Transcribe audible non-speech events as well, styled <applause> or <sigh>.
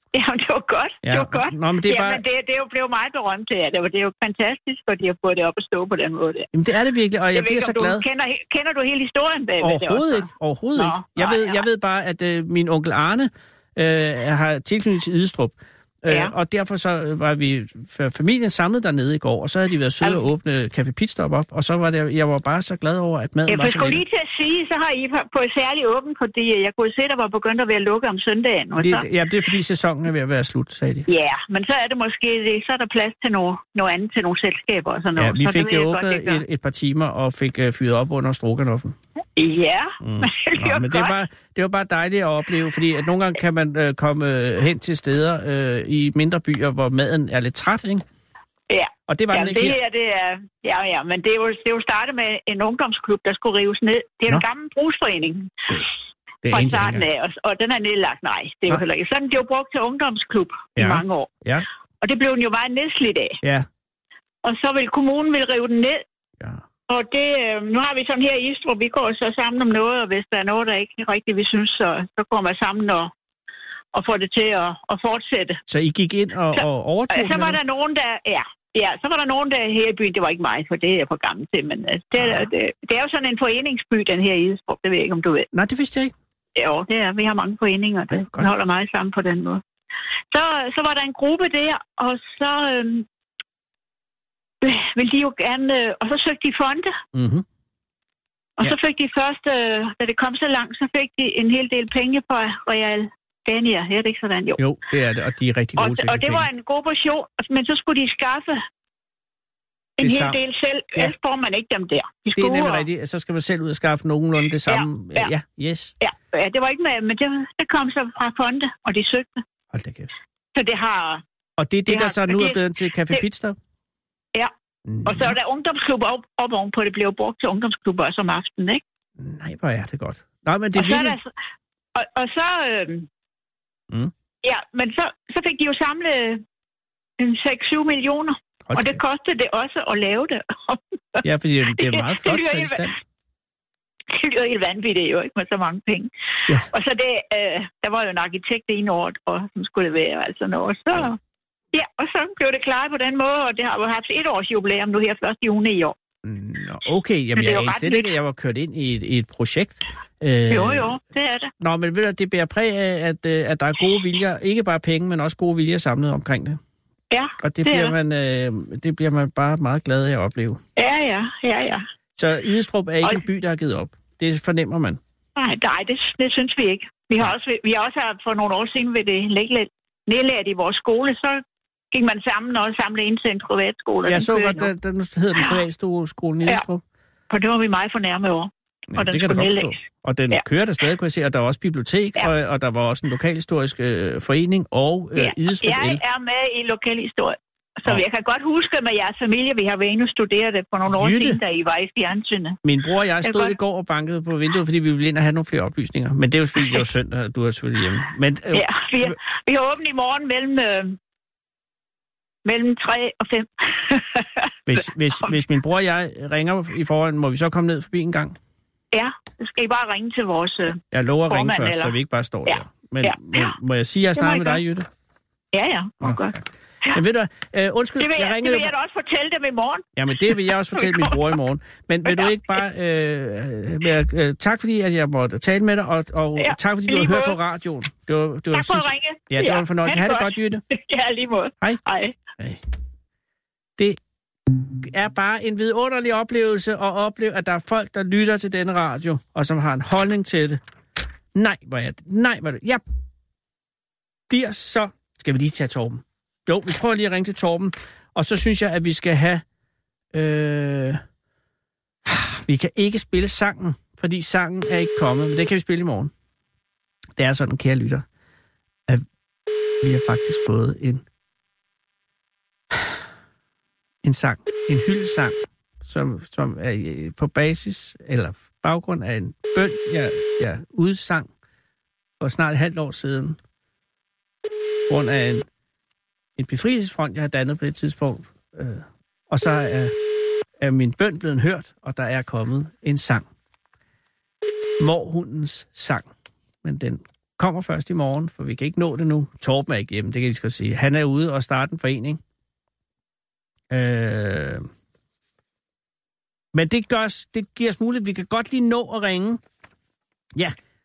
Jamen, det var godt. Ja, Det var godt. nå, men det er Jamen, bare- det, det er jo blevet meget berømt det her. Det, var, det er jo fantastisk, for de har fået det op at stå på den måde. der. Jamen, det er det virkelig, og jeg ved bliver ikke, så om du glad. Kender, he- kender du hele historien bag hvad det Overhovedet også ikke, overhovedet Nå, ikke. Jeg nej, ved, nej. jeg ved bare, at øh, min onkel Arne øh, har tilknytning til Idestrup. Øh, Ja. Og derfor så var vi f- familien samlet dernede i går, og så havde de været søde Jamen. og åbne Café Pitstop op, og så var det, jeg var bare så glad over, at maden Jeg var så skulle lækker. lige til at sige, så har I på- på særlig åben, fordi jeg kunne se, der var begyndt at være lukket om søndagen. Og så, Det, ja, det er fordi sæsonen er ved at være slut, sagde de. ja, men så er det måske, det, så er der plads til noget, noget andet, til nogle selskaber og sådan noget. Ja, vi så fik ved det jeg godt, åbnet gør. et, et par timer og fik øh, fyret op under stroganoffen. Ja, men Mm. <laughs> det Nå, var men det godt. var, det var bare dejligt at opleve, fordi at nogle gange kan man øh, komme øh, hen til steder øh, i mindre byer, hvor maden er lidt træt, ikke? Ja. Og det var Ja, den ikke det her. her, det er... Ja, ja, men det er, jo, det er jo startet med en ungdomsklub, der skulle rives ned. Det er en Nå. gammel brugsforening Det anede fra jeg starten ikke engang. af, og, og den er nedlagt. Nej, det er jo Nå. heller ikke. Sådan, det er jo brugt til ungdomsklub i Ja. mange år. Ja, Og det blev den jo meget nedslidt af. ja, Og så vil kommunen vil rive den ned. ja. Og det, øh, nu har vi sådan her i Istrup, vi går så sammen om noget, og hvis der er noget, der ikke rigtigt vi synes, så, så går man sammen og, og får det til at, at fortsætte. Så I gik ind og, Så- og overtog Og så den, var eller? der nogen, der... Ja, ja, så var der nogen, der her i byen, det var ikke mig, for det er jeg for gammel til, men øh, det, er, det, det er jo sådan en foreningsby, den her i Idestrup, det ved jeg ikke, om du ved. Nej, det vidste jeg ikke. Jo, det er, vi har mange foreninger, der Ja, godt. holder meget sammen på den måde. Så, så var der en gruppe der, og så øhm, øh, ville de jo gerne... Øh, og så søgte de fonde, Mm-hmm. og Ja. så fik de først, øh, da det kom så langt, så fik de en hel del penge fra Real Dania. Er det ikke sådan? Jo. Jo, det er det, og de er rigtig Og, gode til at og det kende. var en god portion, men så skulle de skaffe en Det hel samme. del selv. Ja. Ja. Ellers får man ikke dem der. De Det er skulle nemlig og- rigtigt, at så skal man selv ud og skaffe nogenlunde det samme. ja. ja yes. Ja, ja, det var ikke med, men det, det kom så fra fonde, og de søgte. Hold da kæft. Så det har... Og det er det, Det der har- så nu er det- blevet til Café det- Pitstop? Ja. Mm. Og så er der ungdomsklubber op, op ovenpå, det blev jo brugt til ungdomsklubber også om aftenen, ikke? Nej, hvor er det godt. Nej, men det og er så er virkelig... der, og, og så... Øh, Mm. mm. Ja, men så, så fik de jo samlet øh, 6-7 millioner, Hold og da det kostede det også at lave det. <laughs> kæft. Ja, fordi det, det er meget Det flot lyder sat i helt- stand. det lyder helt vanvittigt jo, ikke med så mange penge. Ja. Og så det, øh, der var jo en arkitekt det ene år, og som skulle det være, altså noget. Så, Ja. ja. ja, og så blev det klaret på den måde, og det har jo haft et års jubilæum nu her 1. juni i år. Nå, okay, jamen det er jeg jo anede ret slet nyt. ikke, at jeg var kørt ind i et, i et projekt. Øh, Jo, jo, det er det. Nå, men ved du, det bærer præg af, at, øh, at der er gode viljer, ikke bare penge, men også gode viljer samlet omkring det. Ja, Og det, Det er bliver man, øh, det bliver man bare meget glad af at opleve. ja, ja, ja, ja. Så Idestrup er ikke Og- en by, der har givet op. Det fornemmer man. Nej, nej det, det synes vi ikke. Vi har, også, vi har også haft for nogle år siden ved det nedlært, nedlært i vores skole, så gik man sammen og samlede ind til en privatskole. og Jeg den så kører godt, nu. Ah. der, der nu hedder den privatskolen i Ja. Idestrup. Og det var vi meget fornærmet over. Ja, og den det kan du skulle godt forstå. nedlægges. Og den ja. Ja. kører der stadig, kunne jeg se, og der var også bibliotek, ja. Ja. og, og der var også en lokalhistorisk øh, forening, og øh, ja. Idestrup jeg El. er med i lokalhistorie. Så Nå. jeg kan godt huske med jeres familie, vi har været inde og studeret det for nogle år Jytte. siden, da I var i fjernsynet. Min bror og jeg er stod godt. i går og bankede på vinduet, fordi vi ville ind og have nogle flere oplysninger. Men det er jo fordi, det var søndag, og du er selvfølgelig hjemme. Men øh, Ja, vi, er, vi er åbne i morgen mellem, øh, mellem 3 og 5. Hvis, hvis, hvis min bror og jeg ringer i forhånd, må vi så komme ned forbi en gang? <laughs> ja, så skal I bare ringe til vores... Øh, Jeg lover at ringe Formand, først, så eller? vi ikke bare står Ja. der. Men, Ja. men må jeg sige, at jeg Det må snakker I med dig, Jytte? ja, ja, Nå, okay. tak. Men ved du hvad, øh, undskyld, Det vil jeg, jeg det ringede vil jo... jeg da også fortælle dem i morgen. Jamen, det vil jeg <laughs> også fortælle min bror i morgen. Men vil du Ja. ikke bare... Øh, øh, øh, tak fordi, at jeg måtte tale med dig, og, og Ja, tak fordi, du har lige hørt på måde. radioen. Det var, det var Tak for at sindssygt- ringe. Ja, det var en fornøjelse. Ha' det godt, Jytte. <laughs> Ja, lige måde. Hej. Hej. Det er bare en vidunderlig oplevelse at opleve, at der er folk, der lytter til denne radio, og som har en holdning til det. Nej, hvor er det. Nej, hvor er det. Ja. Der så skal vi lige tage Torben. Jo, vi prøver lige at ringe til Torben, og så synes jeg, at vi skal have... Øh, vi kan ikke spille sangen, fordi sangen er ikke kommet, men det kan vi spille i morgen. Det er sådan, kære lytter, at vi har faktisk fået en en sang, en hyldesang, som, som er øh, på basis eller baggrund af en bøn, jeg, jeg udsang for snart et halvt år siden, på grund af en, en befrielsesfront, jeg har dannet på det tidspunkt. Øh, og så er, er min bøn blevet hørt, og der er kommet en sang. Morhundens sang. Men den kommer først i morgen, for vi kan ikke nå det nu. Torben er ikke hjemme, det kan jeg lige skal sige. Han er ude og starte en forening. Øh... Men det, gør os, det giver os mulighed. Vi kan godt lige nå at ringe. Ja,